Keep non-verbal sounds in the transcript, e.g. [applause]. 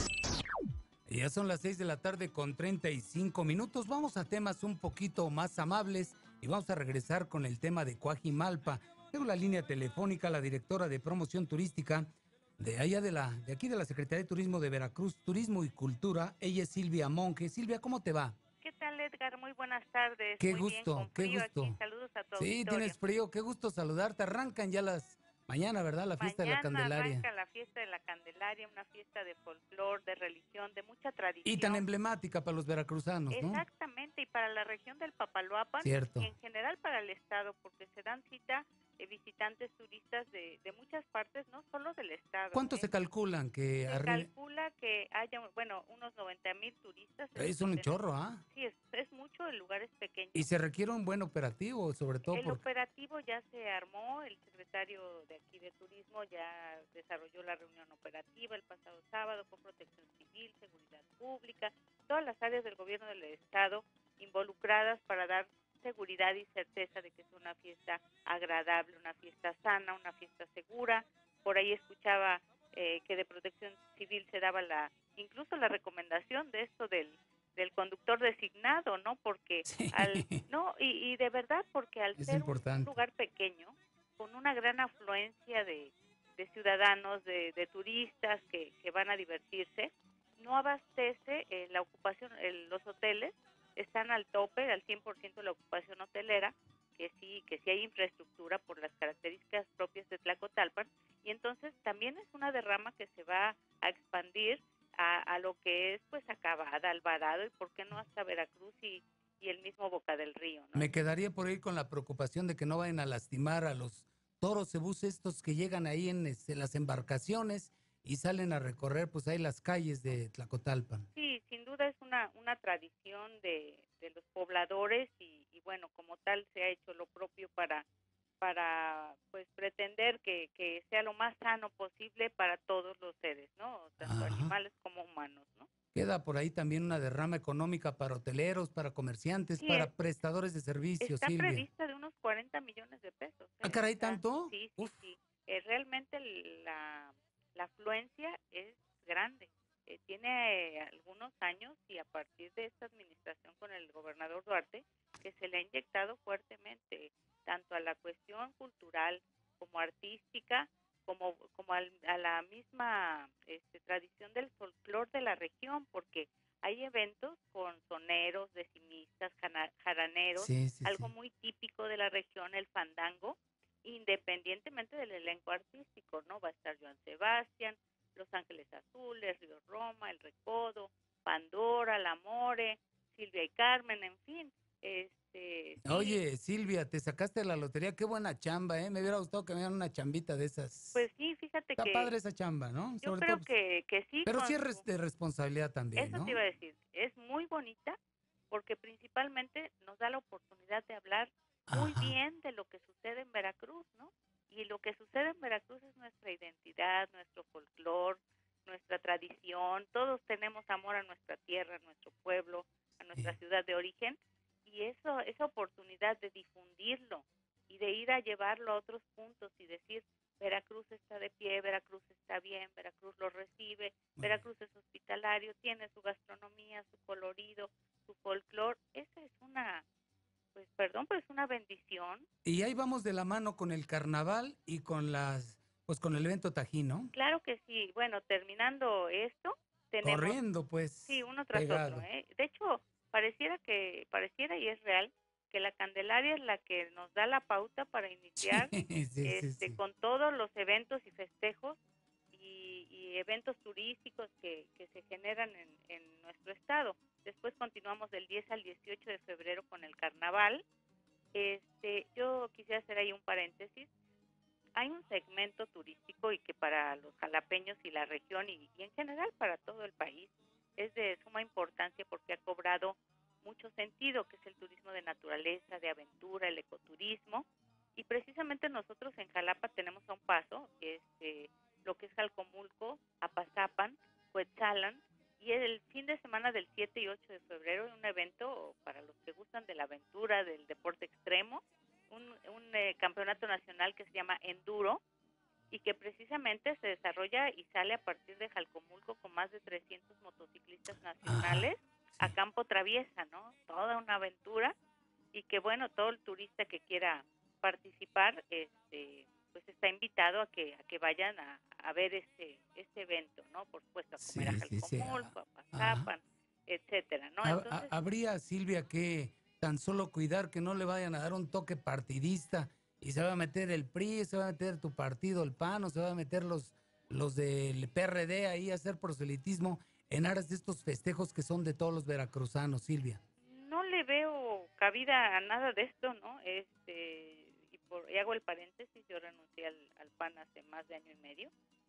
ya son las 6 de la tarde con 35 minutos. Vamos a temas un poquito más amables y vamos a regresar con el tema de Cuajimalpa. Tengo la línea telefónica, la directora de promoción turística de allá de la, de aquí de la Secretaría de Turismo de Veracruz, Turismo y Cultura. Ella es Silvia Monge. Silvia, ¿cómo te va? ¿Qué tal, Edgar? Muy buenas tardes. Qué gusto, qué gusto. Saludos a todos. Sí, tienes frío, qué gusto saludarte. Arrancan ya las Mañana, ¿verdad? La fiesta de la Candelaria. Arranca la fiesta de la Candelaria, una fiesta de folclor, de religión, de mucha tradición. Y tan emblemática para los veracruzanos, ¿no? Exactamente, y para la región del Papaloapan. Cierto. Y en general para el Estado, porque se dan cita eh, visitantes turistas de, de, muchas partes, no solo del Estado. ¿Cuántos ¿eh? se calculan que Se calcula que haya, bueno, unos 90 mil turistas. Es un chorro, ¿ah? Sí, es, es mucho en lugares pequeños. Y se requiere un buen operativo, sobre todo. El operativo ya se armó, el secretario de aquí de Turismo ya desarrolló la reunión operativa el pasado sábado con Protección Civil, Seguridad Pública, todas las áreas del gobierno del Estado involucradas para dar seguridad y certeza de que es una fiesta agradable, una fiesta sana, una fiesta segura. Por ahí escuchaba eh, que de Protección Civil se daba la incluso la recomendación de esto del del conductor designado, ¿no? Porque al no y, y, de verdad porque al ser un lugar pequeño con una gran afluencia de, de ciudadanos, de, de turistas que, que, van a divertirse, no abastece eh, la ocupación, los hoteles están al tope, al 100% de la ocupación hotelera, que sí, que sí hay infraestructura por las características propias de Tlacotalpan, y entonces también es una derrama que se va a expandir a, a lo que es pues Acabada, Alvarado y por qué no hasta Veracruz y, y el mismo Boca del Río. ¿no? Me quedaría por ahí con la preocupación de que no vayan a lastimar a los toros cebús estos que llegan ahí en, este, las embarcaciones y salen a recorrer pues ahí las calles de Tlacotalpan. Sí, sin duda es una, una tradición de, de los pobladores y, y, bueno, como tal se ha hecho lo propio para para pues pretender que, que sea lo más sano posible para todos los seres, ¿no? Tanto Ajá. animales como humanos, ¿no? Queda por ahí también una derrama económica para hoteleros, para comerciantes, sí, para es, prestadores de servicios. Está Silvia. prevista de unos 40 millones de pesos. ¿eh? ¿Ah, caray, tanto? Sí, sí, Uf. sí. Eh, realmente la, la afluencia es grande. Eh, tiene algunos años y a partir de esta administración con el gobernador Duarte, que se le ha inyectado fuertemente tanto a la cuestión cultural como artística, como, como al, a la misma este, tradición del folclore de la región, porque hay eventos con soneros, decimistas, jaraneros, sí, sí, algo sí. muy típico de la región, el fandango, independientemente del elenco artístico, ¿no? Va a estar Joan Sebastián, Los Ángeles Azules, Río Roma, El Recodo, Pandora, La More, Silvia y Carmen, en fin. Este. Oye, Silvia, te sacaste la lotería, qué buena chamba, ¿eh? Me hubiera gustado que me dieran una chambita de esas. Pues sí, fíjate Está que... padre esa chamba, ¿no? Yo Sobre creo todo, que, que sí. Pero sí es de responsabilidad también, Eso ¿no? te iba a decir, es muy bonita porque principalmente nos da la oportunidad de hablar muy bien de lo que sucede en Veracruz, ¿no? Y lo que sucede en Veracruz es nuestra identidad, nuestro folclore, nuestra tradición, todos tenemos amor a nuestra tierra, a nuestro pueblo, a nuestra ciudad de origen, y eso, esa oportunidad de difundirlo y de ir a llevarlo a otros puntos y decir, Veracruz está de pie, Veracruz está bien, Veracruz lo recibe, Veracruz es hospitalario, tiene su gastronomía, su colorido, su folclore, perdón, pero es una bendición. Y ahí vamos de la mano con el carnaval y con las, pues con el evento Tajín, ¿no? Claro que sí, bueno, terminando esto, tenemos... Corriendo, pues. Sí, uno tras pegado. otro, ¿eh? De hecho, pareciera que, pareciera y es real, que la Candelaria es la que nos da la pauta para iniciar [laughs] Sí, sí, este, sí, con todos los eventos y festejos y, y eventos turísticos que, que se generan en, en, nuestro estado. Después continuamos del 10 al 18 de febrero con el carnaval. Este, yo quisiera hacer ahí un paréntesis. Hay un segmento turístico y que para los jalapeños y la región y, en general para todo el país es de suma importancia porque ha cobrado mucho sentido, que es el turismo de naturaleza, de aventura, el ecoturismo. Y precisamente nosotros en Jalapa tenemos a un paso, este, lo que es Jalcomulco, Apazapan, Coetzalan, y el fin de semana del 7 y 8 de febrero, un evento para los que gustan de la aventura, del deporte extremo, un, un eh, campeonato nacional que se llama Enduro, y que precisamente se desarrolla y sale a partir de Jalcomulco con más de 300 motociclistas nacionales a campo traviesa, ¿no? Toda una aventura y que bueno, todo el turista que quiera participar, este, pues está invitado a que a que vayan a, a ver este este evento, ¿no? Por supuesto, a comer a Jalcomulco, a Pazapan, etcétera, ¿no? Entonces, habría Silvia que tan solo cuidar que no le vayan a dar un toque partidista y se va a meter el PRI, se va a meter tu partido, el PAN, o se va a meter los los del PRD ahí a hacer proselitismo en aras de estos festejos que son de todos los veracruzanos, Silvia? No le veo cabida a nada de esto, ¿no? Este, por, y hago el paréntesis, yo renuncié al, al, PAN hace más de año y medio,